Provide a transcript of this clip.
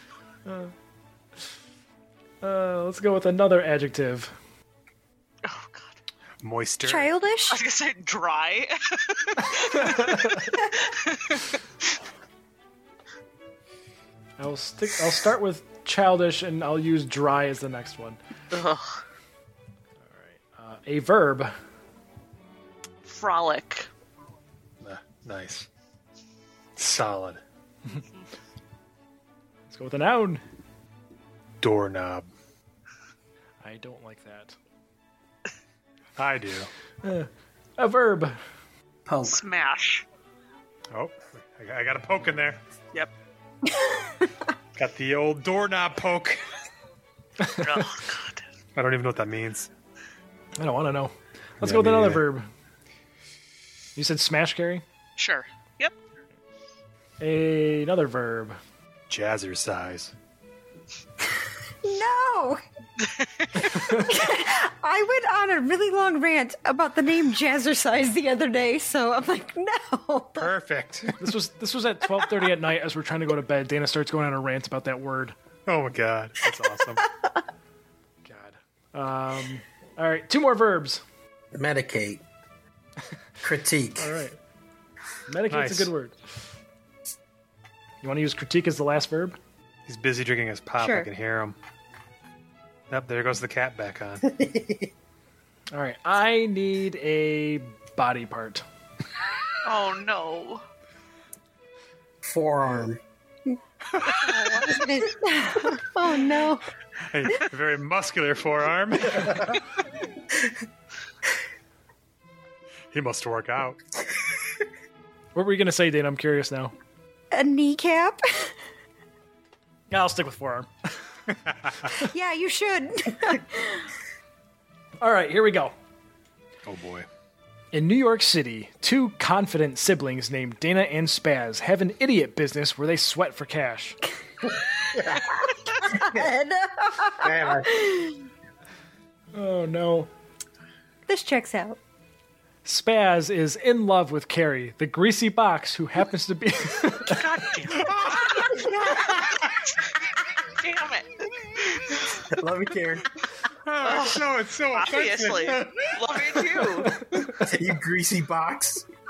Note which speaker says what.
Speaker 1: Uh, let's go with another adjective.
Speaker 2: Oh god.
Speaker 3: Moisture.
Speaker 4: Childish.
Speaker 2: I was gonna say dry.
Speaker 1: I'll stick. I'll start with childish, and I'll use dry as the next one.
Speaker 2: Ugh.
Speaker 1: Uh, a verb.
Speaker 2: Frolic.
Speaker 3: Uh, nice. Solid.
Speaker 1: Let's go with a noun.
Speaker 3: Doorknob.
Speaker 1: I don't like that.
Speaker 3: I do.
Speaker 1: A verb.
Speaker 5: Poke.
Speaker 2: Smash.
Speaker 3: Oh, I I got a poke in there.
Speaker 2: Yep.
Speaker 3: Got the old doorknob poke.
Speaker 2: oh god.
Speaker 3: I don't even know what that means.
Speaker 1: I don't want to know. Let's
Speaker 3: Yeah,
Speaker 1: go with
Speaker 3: me
Speaker 1: another
Speaker 3: neither.
Speaker 1: verb. You said smash, Carrie.
Speaker 2: Sure. Yep.
Speaker 1: A- another verb.
Speaker 3: Jazzercise.
Speaker 4: No. I went on a really long rant about the name Jazzercise the other day, so I'm like, no.
Speaker 3: Perfect.
Speaker 1: This was this was at twelve thirty at night as we're trying to go to bed. Dana starts going on a rant about that word.
Speaker 3: Oh my god, that's awesome.
Speaker 1: God. Um, all right, two more verbs.
Speaker 5: Medicate. Critique.
Speaker 1: All right. Medicate's
Speaker 3: Nice.
Speaker 1: a good word. You want to use critique as the last verb?
Speaker 3: He's busy drinking his pop. I
Speaker 4: Sure.
Speaker 3: can hear him. Yep, there goes the cat back on.
Speaker 1: All right. I need a body part.
Speaker 2: Oh no.
Speaker 5: Forearm.
Speaker 4: oh no.
Speaker 3: Hey, very muscular forearm. he must work out.
Speaker 1: What were you going to say, Dana? I'm curious now.
Speaker 4: A kneecap?
Speaker 1: Yeah, I'll stick with forearm.
Speaker 4: yeah, you should.
Speaker 1: All right, here we go.
Speaker 3: Oh boy.
Speaker 1: In New York City, two confident siblings named Dana and Spaz have an idiot business where they sweat for cash.
Speaker 5: Damn it.
Speaker 1: Oh, no.
Speaker 4: this checks out.
Speaker 1: Spaz is in love with Carrie, the greasy box who happens to be.
Speaker 2: God damn it. damn it.
Speaker 5: Love you, Karen.
Speaker 3: Oh, so it's so
Speaker 2: Obviously.
Speaker 3: offensive.
Speaker 2: Love you too.
Speaker 5: You greasy box.